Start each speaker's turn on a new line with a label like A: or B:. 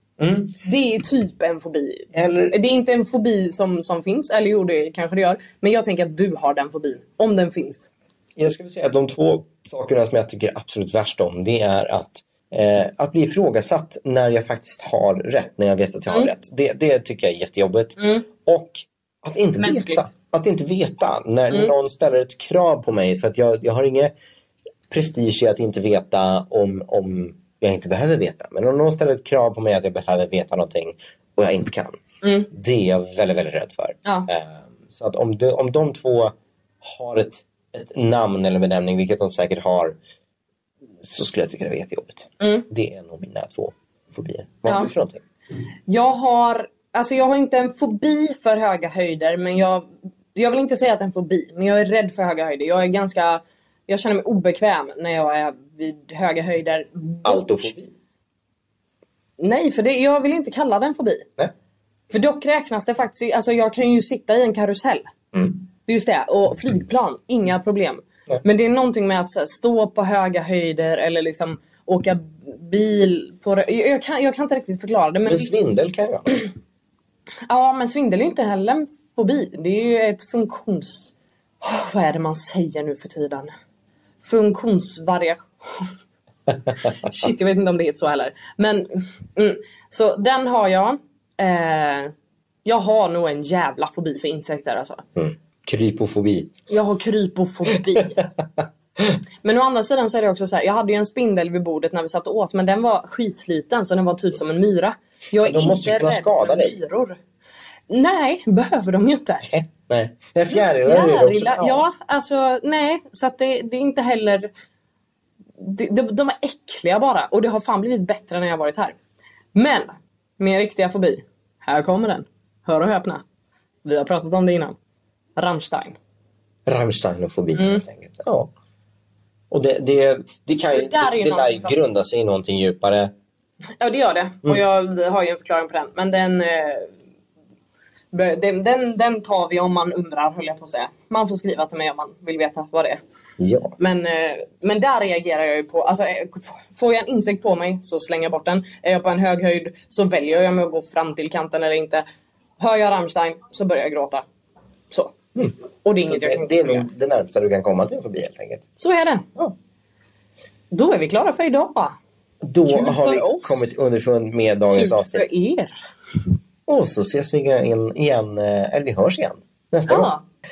A: Mm.
B: Det är typ en fobi.
A: Eller
B: Det är inte en fobi som, som finns, eller jo det kanske det gör. Men jag tänker att du har den fobin, om den finns.
A: Jag skulle säga att de två sakerna som jag tycker absolut värst om det är att, eh, att bli ifrågasatt när jag faktiskt har rätt, när jag vet att jag har
B: Mm.
A: rätt. Det, det tycker jag är jättejobbigt.
B: Mm.
A: Och att inte
B: Mänskligt.
A: veta. Att inte veta när
B: Mm.
A: någon ställer ett krav på mig för att jag, jag har ingen prestige i att inte veta om, om jag inte behöver veta. Men om någon ställer ett krav på mig att jag behöver veta någonting och jag inte kan.
B: Mm.
A: Det är jag väldigt, väldigt rädd för.
B: Ja.
A: Ehm, Så att om de, om de två har ett, ett namn eller benämning, vilket de säkert har, så skulle jag tycka det var jättejobbigt.
B: Mm.
A: Det är nog mina två fobier. Vad
B: Ja.
A: har du för någonting?
B: Jag har, alltså jag har inte en fobi för höga höjder men jag, jag vill inte säga att det är en fobi men jag är rädd för höga höjder. Jag är ganska, jag känner mig obekväm när jag är vid höga höjder.
A: Altofobi?
B: Nej, för det, jag vill inte kalla den fobi.
A: Nej.
B: För dock räknas det faktiskt, i- alltså jag kan ju sitta i en karusell.
A: Mm.
B: Det är Just det, och flygplan, inga problem.
A: Nej.
B: Men det är någonting med att så här, stå på höga höjder eller liksom åka bil på... rö- Jag, jag, kan, jag kan inte riktigt förklara det. Men,
A: Men svindel kan jag göra.
B: ja, men svindel är ju inte heller en fobi. Det är ju ett funktions... Åh, vad är det man säger nu för tiden? Funktionsvariation. Shit, jag vet inte om det heter så heller. Men, mm. Så den har jag. Eh, jag har nog en jävla fobi för insekter alltså.
A: Mm. Krypofobi.
B: Jag har krypofobi. Men å andra sidan så är det också så här, jag hade ju en spindel vid bordet när vi satt och åt men den var skitliten så den var typ som en myra. Jag är
A: De måste ju
B: inte
A: kunna
B: rädd
A: skada
B: för
A: dig.
B: myror. Nej, behöver de ju inte.
A: Eh, Nej. Nej, Fjärilar är det också.
B: Fjärilar- Ja, alltså nej. Så att det, det är inte heller... De, de, de är äckliga bara. Och det har fan blivit bättre när jag varit här. Men, min riktiga fobi. Här kommer den. Hör och häpna. Vi har pratat om det innan. Rammstein.
A: Rammsteinofobi
B: Mm.
A: helt enkelt. Ja. Och det, det, det kan ju,
B: Det där är ju
A: det, det
B: någonting som-
A: där grundar sig i någonting djupare.
B: Ja det gör det.
A: Mm.
B: Och jag har ju en förklaring på den. Men den, eh, be- den, den, den tar vi om man undrar höll jag på att säga. Man får skriva till mig om man vill veta vad det är.
A: Ja.
B: Men, eh, men där reagerar jag ju på, alltså, eh, f- får jag en insekt på mig så slänger jag bort den. Är jag på en hög höjd så väljer jag mig att gå fram till kanten eller inte. Hör jag Rammstein så börjar jag gråta. Så. Och det är inget
A: Mm.
B: jag
A: Det,
B: kan
A: det är
B: kontrollera.
A: nog det närmsta du kan komma till en fobi helt enkelt.
B: Så är det.
A: Ja.
B: Då är vi klara för idag.
A: Då
B: Kul
A: har
B: för
A: vi
B: oss.
A: kommit underfund med dagens
B: Kul
A: avsnitt.
B: för er.
A: Och så ses vi igen, igen eh, eller vi hörs igen nästa gång.
B: Ja.